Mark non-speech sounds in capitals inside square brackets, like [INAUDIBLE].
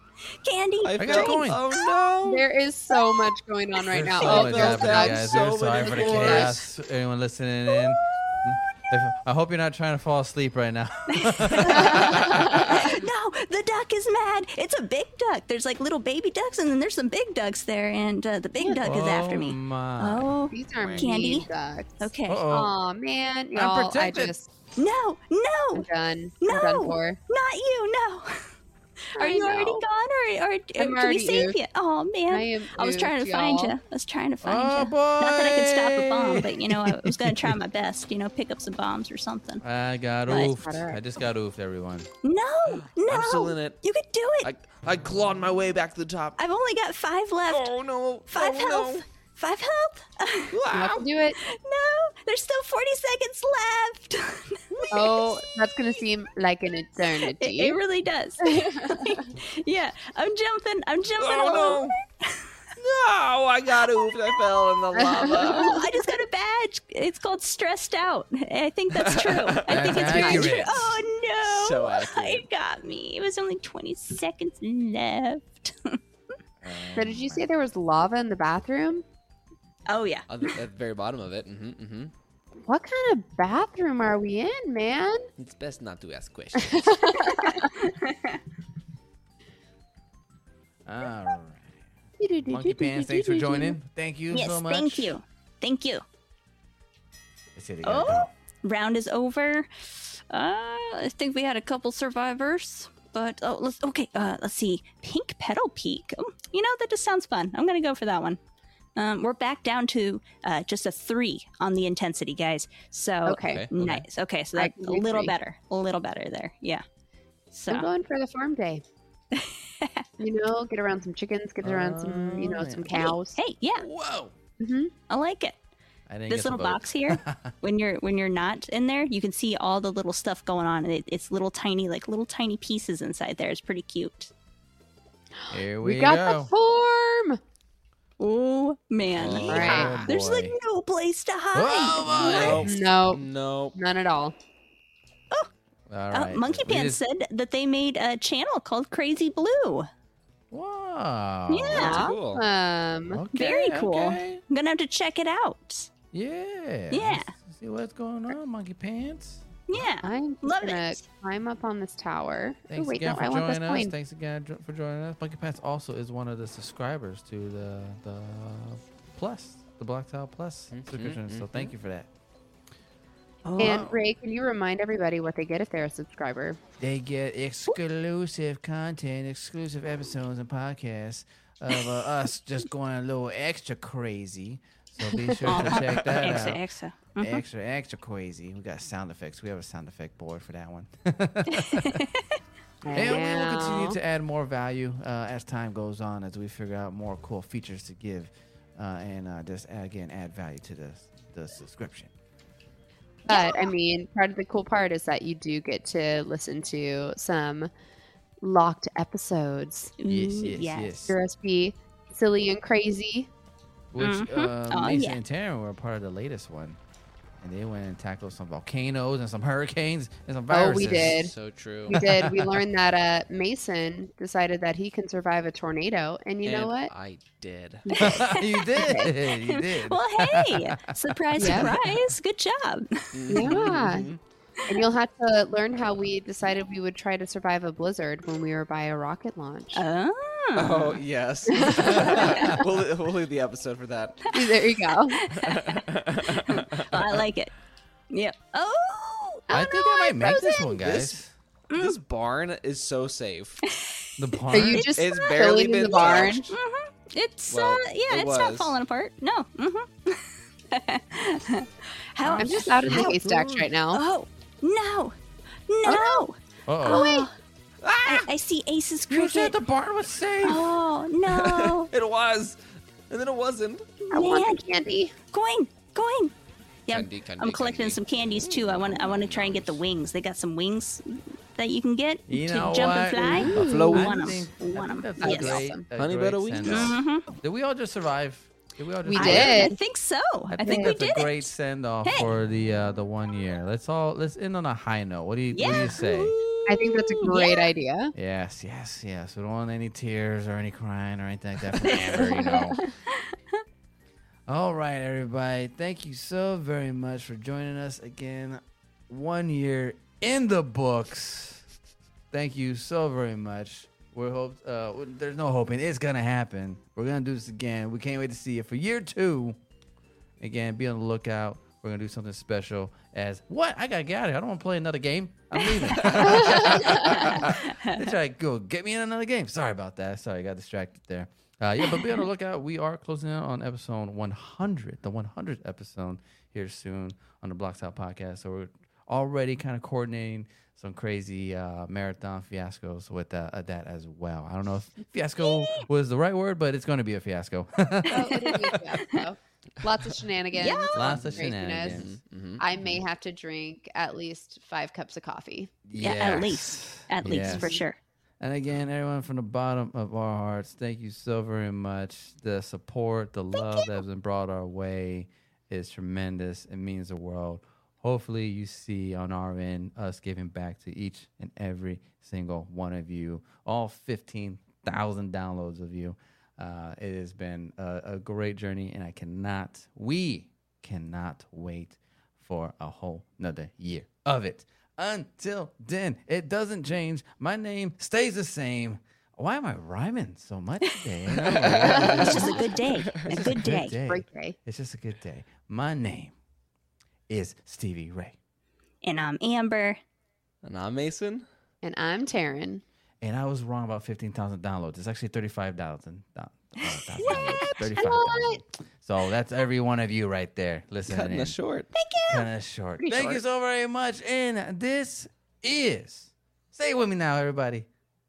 [LAUGHS] Candy. I got [LAUGHS] felt- coins. Oh no. There is so much going on right There's now. So Oh, much no, happening, I'm guys. so We're sorry many for the floors. chaos. Anyone listening in? If- I hope you're not trying to fall asleep right [LAUGHS] now. [LAUGHS] no, the duck is mad. It's a big duck. There's like little baby ducks, and then there's some big ducks there, and uh, the big duck is after Oh, me. my. Oh, These are Candy. mean ducks. okay. Uh-oh. Aw, man. Y'all, I Oh. protected. just, No, I'm no, done. No. I'm done for. not you. No. Are I you already gone, know. or, or, or I'm did already we save oofed. you? Oh man, I am was trying oofed, to find y'all. you. I was trying to find Oh, you. Not that I could stop a boy. bomb, but you know, I was gonna [LAUGHS] try my best. You know, pick up some bombs or something. I got Nice. oofed. I just got oofed, everyone. No, no. I'm still in it. You could do it. I I clawed my way back to the top. I've only got five left. Oh no. Five oh, health. No. Five health. [LAUGHS] You have to do it. No, there's still 40 seconds left. [LAUGHS] Oh, that's going to seem like an it, eternity. it really does. [LAUGHS] yeah, I'm jumping. I'm jumping. all Oh over. no. No, I got oofed. I fell in the lava. Oh, I just got a badge. It's called stressed out. I think that's true. I think That's it's really true. accurate. Oh no! So accurate. It got me. It was only 20 seconds left. [LAUGHS] so, did you say there was lava in the bathroom? oh yeah. At the, at the very bottom of it. Mm-hmm, mm-hmm. What kind of bathroom are we in, man? It's best not to ask questions. All right. Monkey Pants, thanks for joining. Thank you Yes. so much. thank you. Thank you. I said it Oh. again. Round is over. Uh, I think we had a couple survivors. but oh, let's okay. Uh, let's see, Pink Petal Peak. Oh, you know that just sounds fun. I'm gonna go for that one. Um, we're back down to uh, just a three on the intensity, guys. So Okay. Okay. nice. Okay, so I that's can a do little three. better, a little better there. Yeah. So I'm going for the [LAUGHS] farm day. you know, get around some chickens, get around some, you know, Alright. some Hey, cows. Oh, Hey, yeah, Whoa! hmm I like it. I didn't this get the vote. little [LAUGHS] box here when you're when you're not in there you can see all the little stuff going on it, it's little tiny like little tiny pieces inside there it's pretty cute Here we, We, got go. the form. oh man Oh, Right. there's like boy. no place to hide Oh, Nope. No, [LAUGHS] Nope. none at all. All Uh, right. monkey We pants just- said that they made a channel called crazy blue Wow. Yeah. That's cool. Um, Okay, Very cool. okay. i'm gonna have to check it out Yeah. Yeah. Let's see what's going on, monkey pants. yeah I'm just Love gonna it. climb up on this tower. Thanks oh wait, again no, for I want this joining us. coin. Thanks again jo- for joining us. Monkey Pants also is one of the subscribers to the the Plus, the Black Tile Plus subscription. So thank you for that. Oh. And Ray, can you remind everybody what they get if they're a subscriber? They get exclusive content, exclusive episodes and podcasts [LAUGHS] of uh, us just going a little extra crazy. So [LAUGHS] be sure to check that Exa, out. exa. Mhm. Extra, extra crazy. We got sound effects. We have a sound effect board for that one. And we will Wow. continue to add more value uh, as time goes on, as we figure out more cool features to give, uh, and uh, just add, again add value to the the subscription. But I mean, part of the cool part is that you do get to listen to some locked episodes. Yes, Ooh, yes, yes. Hear us be silly and crazy. Which Mhm. uh, Oh, Mason yeah. and Taryn were a part of the latest one, and they went and tackled some volcanoes and some hurricanes and some Oh, viruses. we did. So true. We [LAUGHS] did. We learned that uh, Mason decided that he can survive a tornado, and you know And what? I did. [LAUGHS] you did. You [LAUGHS] did. well [LAUGHS] hey surprise Yeah. surprise good job Yeah. Mm-hmm. And you'll have to learn how we decided we would try to survive a blizzard when we were by a rocket launch. oh Oh yes. [LAUGHS] we'll, we'll leave the episode for that. [LAUGHS] there you go. Well, I like it. Yep. Oh, I think I might make this one, guys. This- This barn is so safe. The Are barn. you just It's chilling barely in been the barn? touched. it's Well, uh, yeah, it it's not was. falling apart. No. Mm-hmm. [LAUGHS] How? I'm just out of the How- haystacks right now. Oh no, no! Uh-oh. I, I see Ace's Oh, Ah. You said cricket. the barn was safe. Oh [LAUGHS] no, It was, and then it wasn't. I want man! the candy. Going, going. Yeah, I'm- Candy, candy, I'm collecting candy. some candies too. I want I want to try and get the wings. They got some wings that you can get You to know jump what? and fly. The flow Ooh, wings. want I 'em. think- I Want 'em. think that's a Yes. great, Awesome. a Honey great butter wings. send-off. Mm-hmm. Did we all just survive? Did we all just? We survive? did. I, I think so. I, think, we that's did a it. great send off Hey. for the uh, the one year. Let's all let's end on a high note. What do you what do Yeah. you say? I think that's a great idea. Yes, yes, yes. We don't want any tears or any crying or anything like that from Amber, you know. All right, everybody. Thank you so very much for joining us again. One year in the books. Thank you so very much. We hope uh, there's no hoping it's gonna happen. We're gonna do this again. We can't wait to see you for year two. Again, be on the lookout. We're gonna do something special. As what? I gotta get out of here. I don't want to play another game. I'm leaving. they try to go get me in another game. Sorry about that. Sorry, I got distracted there. Uh, yeah, but be on the lookout. We are closing out on episode 100, the 100th episode here soon on the Blocks Out podcast. So we're already kind of coordinating some crazy uh, marathon fiascos with that, uh, that as well. I don't know if [LAUGHS] fiasco was the right word, but it's going to be a fiasco. [LAUGHS] Oh, it is a fiasco. [LAUGHS] Lots of shenanigans. Lots of craziness. shenanigans. Mm-hmm. I may have to drink at least five cups of coffee. Yeah, at least, at least for Yes. sure. And again, everyone from the bottom of our hearts, thank you so very much. The support, the love that has been brought our way is tremendous. It means the world. Hopefully, you see on our end us giving back to each and every single one of you, all 15,000 downloads of you. Uh, it has been a, a great journey, and I cannot, we cannot wait for a whole another year of it. Until then, it doesn't change. My name stays the same. Why am I rhyming so much today? It's just a good day. A [LAUGHS] good day. Great day. It's just a good day. My name is Stevie Ray. And I'm um, Amber. And I'm Mason. And I'm Taryn. and I was wrong about fifteen thousand downloads. It's actually thirty-five thousand. uh, Thirty-five thousand. What? So that's every one of you right there listening. Cutting in us short. kind of short. Thank you so very much. And this is say it with me now, everybody.